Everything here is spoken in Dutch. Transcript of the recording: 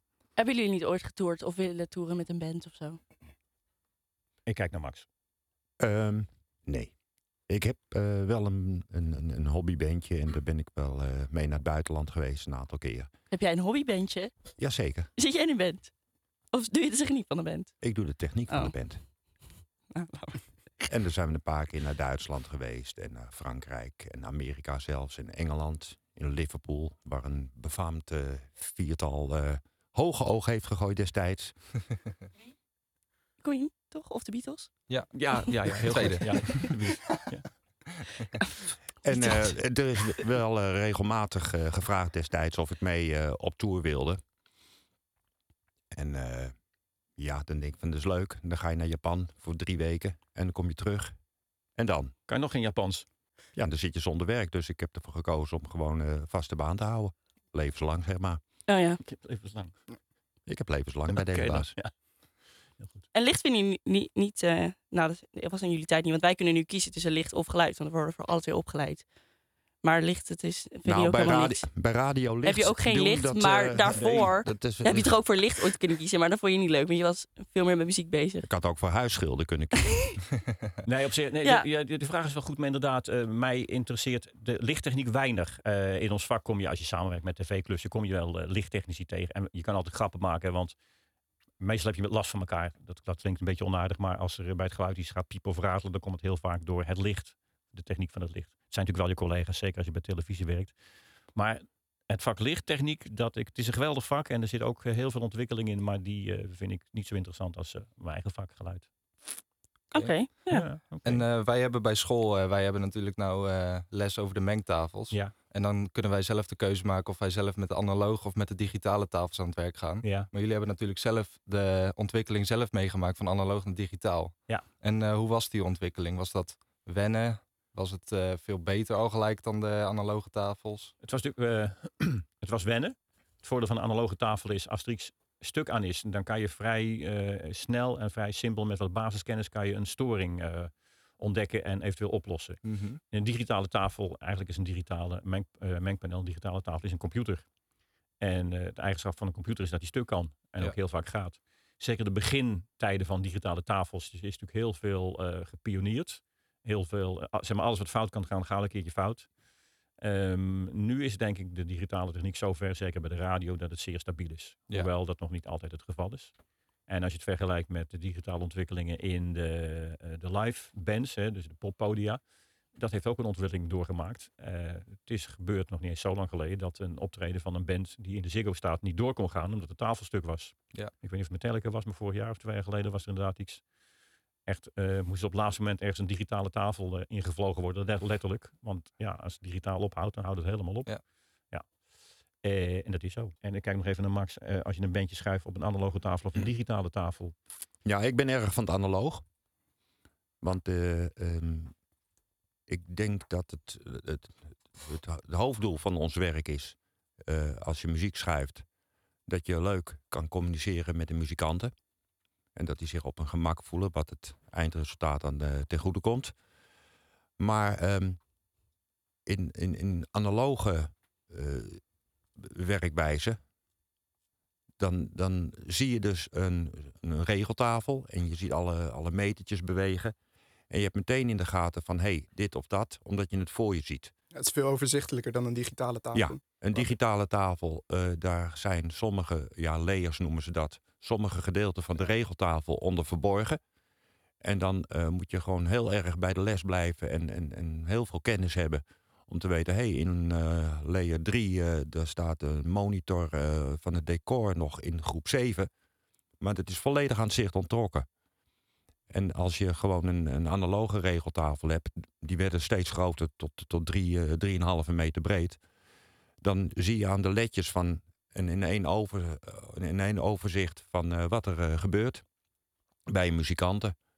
Hebben jullie niet ooit getoerd of willen toeren met een band of zo? Ik kijk naar Max. Ehm, nee. Ik heb eh, wel een, een, een, hobbybandje en daar ben ik wel eh, mee naar het buitenland geweest een aantal keer. Heb jij een hobbybandje? Jazeker. Zit jij in een band? Of doe je de techniek van een band? Ik doe de techniek van Oh. de band. Nou, laat maar. En dan zijn we een paar keer naar Duitsland geweest en naar Frankrijk en Amerika zelfs en Engeland. In Liverpool, waar een befaamd viertal eh, hoge oog heeft gegooid destijds. Queen, toch? Of de Beatles? Ja, ja, ja heel Tweede. goed. Ja, ja. En eh, er is wel eh, regelmatig eh, gevraagd destijds of ik mee eh, op tour wilde. En eh, ja, dan denk ik van dat is leuk. Dan ga je naar Japan voor drie weken en dan kom je terug. En dan? Kan je nog in Japans? Ja, dan zit je zonder werk. Dus ik heb ervoor gekozen om gewoon eh vaste baan te houden. Levenslang, zeg maar. Oh ja. Ik heb het even lang. Ik heb levenslang bij deze baas. Ja. Heel goed. En licht vinden jullie niet... niet eh, nou, dat was in jullie tijd niet. Want wij kunnen nu kiezen tussen licht of geluid. Want we worden voor alle twee opgeleid. Maar licht, het is, vind je Nou, ook bij, helemaal radi- niks. bij radio licht Heb je ook geen licht, dat, maar eh, daarvoor nee, dat is, Heb je toch ook voor licht ooit kunnen kiezen, maar dat vond je niet leuk, want je was veel meer met muziek bezig. Ik had ook voor huisschilder kunnen kiezen. Nee, op zich, nee, Ja. de, ja, de, de vraag is wel goed, maar inderdaad, eh, mij interesseert de lichttechniek weinig. Eh, in ons vak kom je, als je samenwerkt met tv-klussen, kom je wel lichttechnici tegen. En je kan altijd grappen maken, want meestal heb je last van elkaar. Dat, dat klinkt een beetje onaardig, maar als er bij het geluid iets gaat piepen of ratelen, dan komt het heel vaak door het licht. De techniek van het licht. Het zijn natuurlijk wel je collega's, zeker als je bij televisie werkt. Maar het vak lichttechniek, dat ik, het is een geweldig vak en er zit ook eh, heel veel ontwikkeling in, maar die eh, vind ik niet zo interessant als eh, mijn eigen vak geluid. Oké, ja. En eh, wij hebben bij school, eh, wij hebben natuurlijk nou eh, les over de mengtafels. ja, En dan kunnen wij zelf de keuze maken of wij zelf met de analoge of met de digitale tafels aan het werk gaan. ja. Maar jullie hebben natuurlijk zelf de ontwikkeling zelf meegemaakt van analoog naar digitaal. Ja. En eh, hoe was die ontwikkeling? Was dat wennen? Was het eh, veel beter al gelijk dan de analoge tafels? Het was natuurlijk, eh, het was wennen. Het voordeel van een analoge tafel is Asterix stuk aan is, dan kan je vrij eh, snel en vrij simpel met wat basiskennis kan je een storing ontdekken en eventueel oplossen. Mhm. Een digitale tafel, eigenlijk is een digitale meng, mengpaneel, een digitale tafel is een computer. En de eigenschap van een computer is dat die stuk kan en Ja. ook heel vaak gaat. Zeker de begintijden van digitale tafels is, is natuurlijk heel veel gepioneerd. Heel veel, eh, zeg maar alles wat fout kan gaan, gaat een keertje fout. Ehm, nu is denk ik de digitale techniek zover, zeker bij de radio, dat het zeer stabiel is. Ja. Hoewel dat nog niet altijd het geval is. En als je het vergelijkt met de digitale ontwikkelingen in de, eh, de live bands, hè, dus de poppodia, dat heeft ook een ontwikkeling doorgemaakt. Eh, het is gebeurd nog niet eens zo lang geleden dat een optreden van een band die in de Ziggo staat niet door kon gaan omdat het tafelstuk was. Ja. Ik weet niet of het Metallica was, maar vorig jaar of twee jaar geleden was er inderdaad iets. Echt, eh moest op het laatste moment ergens een digitale tafel eh, ingevlogen worden, let- letterlijk. Want ja, als het digitaal ophoudt, dan houdt het helemaal op. Ja. ja. Eh, en dat is zo. En ik kijk nog even naar Max. Als je een bandje schuift op een analoge tafel of een digitale tafel. Ja, ik ben erg van het analoog. Want eh, ehm, ik denk dat het, het, het, het hoofddoel van ons werk is, als je muziek schrijft, dat je leuk kan communiceren met de muzikanten. En dat die zich op een gemak voelen, wat het eindresultaat dan eh, ten goede komt. Maar ehm, in, in, in analoge eh, werkwijze, dan, dan zie je dus een, een regeltafel en je ziet alle, alle metertjes bewegen. En je hebt meteen in de gaten van, hé, hey, dit of dat, omdat je het voor je ziet. Het is veel overzichtelijker dan een digitale tafel. Ja. Een digitale tafel, eh, daar zijn sommige, ja, layers noemen ze dat, sommige gedeelten van de regeltafel onder verborgen. En dan eh, moet je gewoon heel erg bij de les blijven en, en, en heel veel kennis hebben. Om te weten, hey, in eh, layer 3 eh, daar staat een monitor van het decor nog in groep 7. Maar dat is volledig aan zicht onttrokken. En als je gewoon een, een analoge regeltafel hebt, die werden steeds groter tot, tot drie, eh, drieënhalve meter breed. Dan zie je aan de ledjes van en in één, over, eh, in één overzicht van eh, wat er eh, gebeurt bij muzikanten.